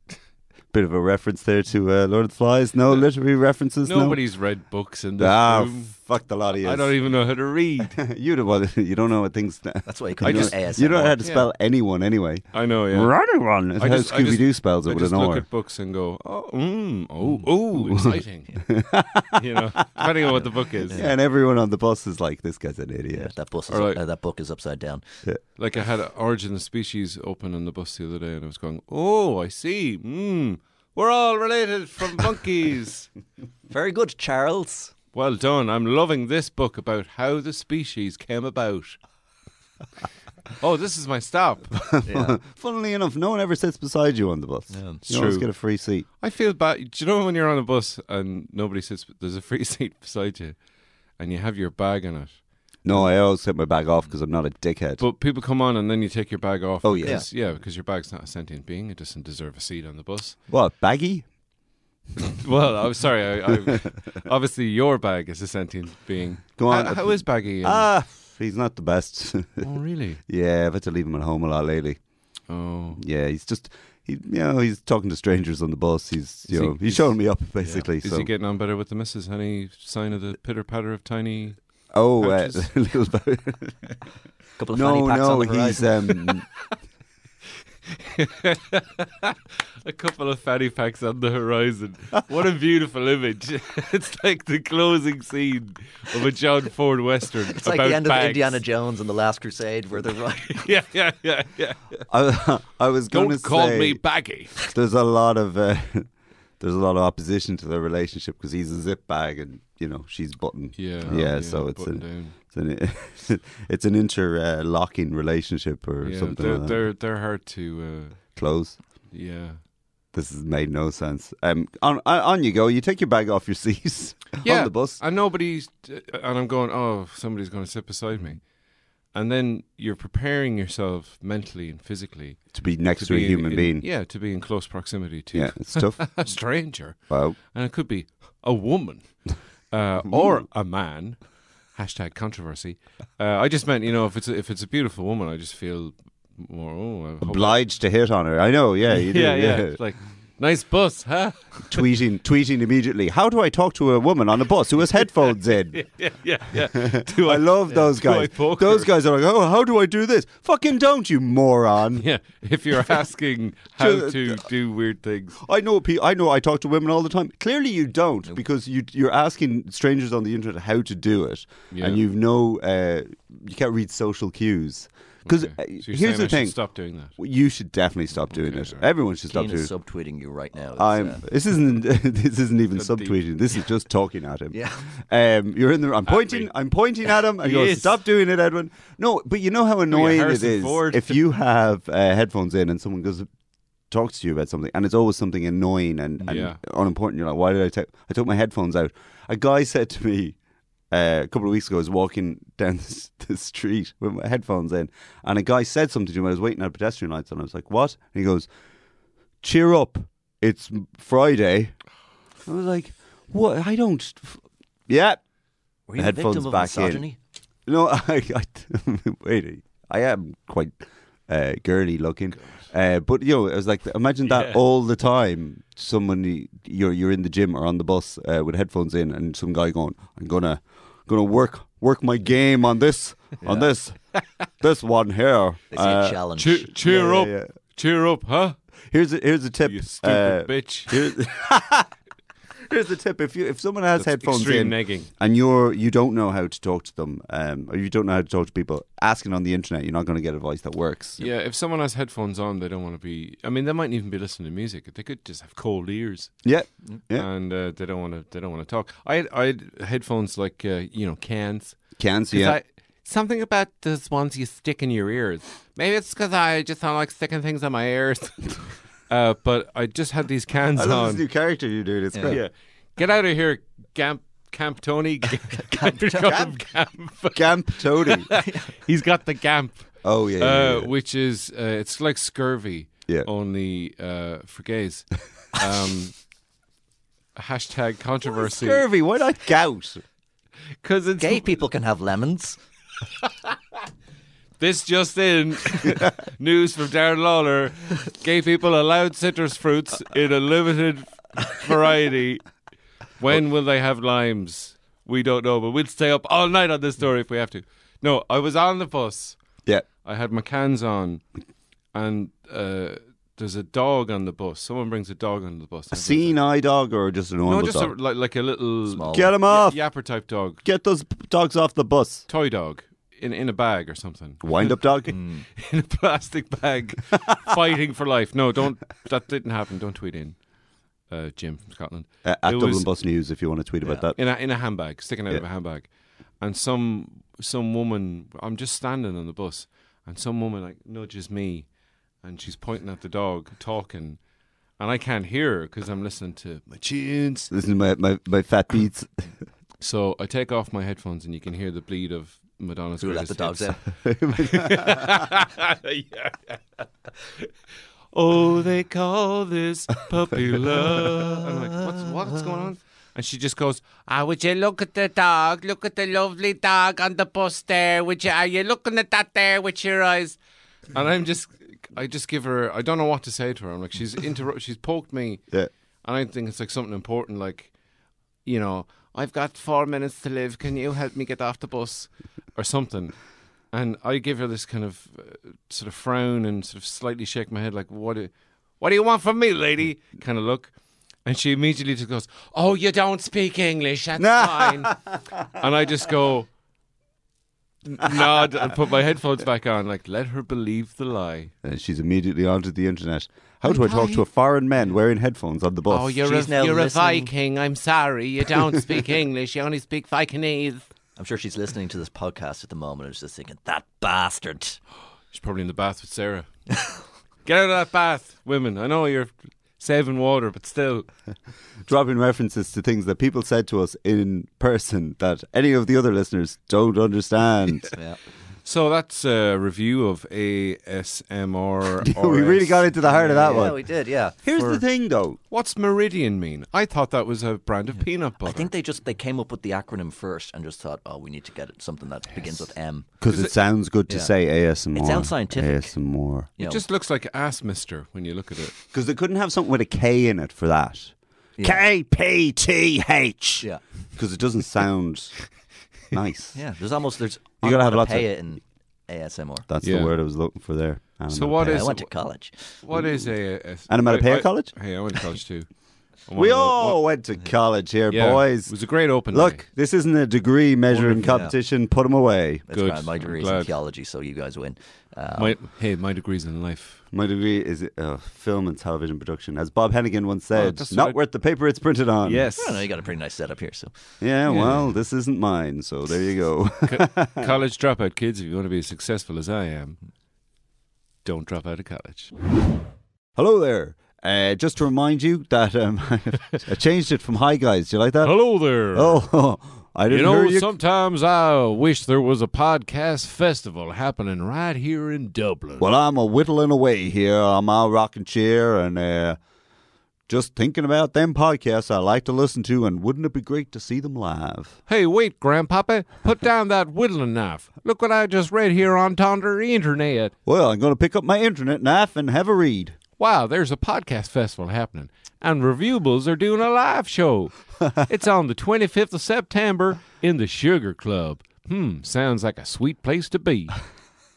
Bit of a reference there to uh, Lord of the Flies. No literary references. no? Nobody's read books in this Ah, room. fuck the lot of you. I don't e- even know how to read. you don't. Well, you don't know what things. That's why you You couldn't don't- use ASMR. You don't know how to Yeah. spell anyone anyway. I know, yeah. Anyone. It's I how just- I Scooby Doo just- spells I it with just an look R. at books and go, oh, mm, oh, oh, exciting. you know, depending on what the book is. And everyone on the bus is like, "This guy's an idiot." Yeah, that bus is All right. uh, that book is upside down. Like I had Origin of Species open on the bus the other day, and I was going, oh, I see. Mm, we're all related from monkeys. Very good, Charles. well done. I'm loving this book about how the species came about. oh, this is my stop. Funnily enough, no one ever sits beside you on the bus. you always true. get a free seat. I feel bad. Do you know when you're on a bus and nobody sits? There's a free seat beside you, and you have your bag in it. No, I always take my bag off because I'm not a dickhead. But people come on and then you take your bag off. Oh, yeah. because, yeah, because your bag's not a sentient being. It doesn't deserve a seat on the bus. what baggy? well, I'm sorry. I, I, obviously, your bag is a sentient being. Go on. How- how is Baggy? and- Ah, he's not the best. oh, really? yeah, I've had to leave him at home a lot lately. Oh, Yeah, he's just. He, you know, he's talking to strangers on the bus. He's, you Is he- know, he's is- showing me up basically. is so, he getting on better with the missus? Any sign of the pitter patter of tiny? oh, uh, pouches? little bit. Couple of fanny no, packs no, on the he's horizon. um, A couple of fatty packs on the horizon. What a beautiful image! it's like the closing scene of a John Ford western. It's like the end of Indiana Jones and the Last Crusade, where they're right. Yeah, yeah, yeah, yeah. I, I was going to Don't call say me Baggy. there's a lot of uh, there's a lot of opposition to their relationship because he's a zip bag and you know she's button. Yeah, yeah. so it's an, button down. it's an it's an interlocking relationship or Yeah, something. they're, like that. they're they're hard to. Uh, Close. yeah. This has made no sense. Um, on on- on you go. You take your bag off your seats on the bus. And nobody's, and I'm going, oh, somebody's going to sit beside me. And then you're preparing yourself mentally and physically to be next to, a be in- human in- being. Yeah, to be in close proximity to Yeah, it's tough. a stranger. wow. And it could be a woman uh, or a man. Hashtag controversy. Uh, I just meant, you know, if it's a, if it's a beautiful woman, I just feel more. Oh, I hope- Obliged to hit on her. I know. Yeah, you do. yeah, yeah, Like, nice bus, huh? tweeting, tweeting immediately. How do I talk to a woman on a bus who has headphones in? yeah, yeah, yeah. Do I love those do I guys. poke Those her? guys are like, oh, how do I do this? Fucking don't, you moron. Yeah, if you're asking how Ju- to do weird things. I know, pe- I know, I talk to women all the time. Clearly, you don't because you you're asking strangers on the internet how to do it, Yeah. and you've no, uh, you can't read social cues. Because Okay. So you're uh, here's the saying I should thing: stop doing that. you should definitely stop doing Okay, it. alright. Everyone should stop Ian doing is it. subtweeting you right now. It's, I'm. uh, This isn't. this isn't even Gone deep. subtweeting. This is just talking at him. Yeah. Um. You're in the. I'm pointing. me. I'm pointing at him. I He go. is. Stop doing it, Edwin. No, but you know how annoying it Harrison is Ford. if you have uh, headphones in and someone goes talks to you about something, and it's always something annoying and, and Yeah. unimportant. You're like, why did I take? I took my headphones out. A guy said to me. Uh, a couple of weeks ago, I was walking down the, the street with my headphones in, and a guy said something to me. I was waiting at a pedestrian lights, and I was like, "What?" And he goes, cheer up, it's Friday. I was like, what? I don't. F- yeah. were you a headphones victim of back in. misogyny? No, I, I wait. I am quite uh, girly looking, uh, but you know, I was like, imagine that all the time. Someone you're you're in the gym or on the bus uh, with headphones in, and some guy going, "I'm gonna gonna work work my game on this on this this one here." They say Uh, challenge. Cheer, cheer yeah, up, yeah. cheer up, huh? Here's a, here's a tip. You stupid uh, bitch. Here's, here's the tip: if you if someone has That's headphones extreme in negging. and you're you don't know how to talk to them, um, or you don't know how to talk to people, asking on the internet, you're not going to get advice that works. Yeah, if someone has headphones on, they don't want to be. I mean, they mightn't even be listening to music. They could just have cold ears, Yeah, yeah. and uh, they don't want to. They don't want to talk. I had, I had headphones like uh, you know cans. Cans. 'Cause Yeah, I- something about those ones you stick in your ears. Maybe it's because I just don't like sticking things in my ears. uh, but I just had these cans I love this on. new character you're doing. It's Yeah. great. Yeah, get out of here, Gamp. Camp Tony, Camp, Camp, Gamp Tony. Oh, He's got the Gamp, oh yeah, yeah, uh, yeah. which is uh, it's like scurvy, Yeah. only uh, for gays. Um, hashtag controversy Scurvy. Why not gout? because it's Gay people can have lemons. This just in news from Darren Lawler. Gay people allowed citrus fruits in a limited variety. When will they have limes? We don't know, but we'll stay up all night on this story if we have to. No, I was on the bus. Yeah. I had my cans on, and uh, there's a dog on the bus. Someone brings a dog on the bus. Seen eye dog or just a normal No, just a, dog? like like a little Small. Get him off. yapper type dog, Get those dogs off the bus. toy dog, in in a bag or something. Wind up dog. Mm. in a plastic bag, fighting for life. No, don't. That didn't happen. Don't tweet in, uh, Jim from Scotland. Uh, at It Dublin was- Bus News, if you want to tweet about that. In a in a handbag, sticking out of a Yeah. handbag, and some some woman. I'm just standing on the bus, and some woman like nudges me, and she's pointing at the dog, talking, and I can't hear her because I'm listening to my tunes. Listen to my, my, my fat beats. So I take off my headphones, and you can hear the bleed of Madonna's. Who let greatest the dogs hits. out? Yeah. Oh, they call this puppy love. I'm like, what's what's going on? And she just goes, Ah, would you look at the dog? Look at the lovely dog on the bus there. Would you are you looking at that there with your eyes? And I'm just I just give her I don't know what to say to her. I'm like, she's interrupt she's poked me Yeah. and I think it's like something important like you know, I've got four minutes to live. Can you help me get off the bus or something? And I give her this kind of uh, sort of frown and sort of slightly shake my head, like, what do, what do you want from me, lady? Kind of look. And she immediately just goes, Oh, you don't speak English. That's fine. and I just go, n- nod and put my headphones back on, like, let her believe the lie. And Uh, she's immediately onto the internet. How do I talk to a foreign man wearing headphones on the bus? Oh, you're, She's now a, you're a listening. Viking. I'm sorry. You don't speak English. You only speak Vikingese. I'm sure she's listening to this podcast at the moment and is just thinking, that bastard. She's probably in the bath with Sarah. Get out of that bath, women. I know you're saving water, but still. Dropping references to things that people said to us in person that any of the other listeners don't understand. Yeah. So that's a review of ASMR. we really got into the heart of that yeah, one. we did, yeah. Here's the thing, though. What's meridian mean? I thought that was a brand of peanut butter. I think they just they came up with the acronym first and just thought, oh, we need to get it, something that begins with M. Because it, sounds good to Yeah. say ASMR. It sounds scientific. ASMR. it You know, just looks like ass mister when you look at it. Because they couldn't have something with a K in it for that. K P T H. yeah, Because it doesn't sound nice. yeah. There's almost there's You gotta have lots of- onomatopoeia in ASMR. That's Yeah. the word I was looking for there. So what Onomatopoeia. is- I went to college. What is AS? Onomatopoeia I- I- College? Hey, I went to college too. I'm one We of the- all one- went to college here, yeah, boys. It was a great open Look, day. this isn't a degree measuring Wonderful. competition. Put 'em Put them away. That's Good. grand. My I'm degree's in glad. theology, so you guys win. Um, My, hey, my degree's in life. My degree is uh, film and television production. As Bob Hennigan once Oh, said, that's not what I- worth the paper it's printed on. Yes. I don't know you got a pretty nice setup here, so Yeah, well, this isn't mine, so there you go. college dropout kids, if you want to be as successful as I am, don't drop out of college. Hello there. Uh, just to remind you that um, I changed it from Hi Guys. Do you like that? Hello there. Oh, I didn't You know, hear you. sometimes I wish there was a podcast festival happening right here in Dublin. Well, I'm a whittling away here on my rocking chair and uh, just thinking about them podcasts I like to listen to, and wouldn't it be great to see them live? Hey, wait, Grandpapa, put down that whittling knife. Look what I just read here on Tonder Internet. Well, I'm going to pick up my internet knife and have a read. Wow, there's a podcast festival happening, and Reviewables are doing a live show. it's on the 25th of September in the Sugar Club. Hmm, sounds like a sweet place to be.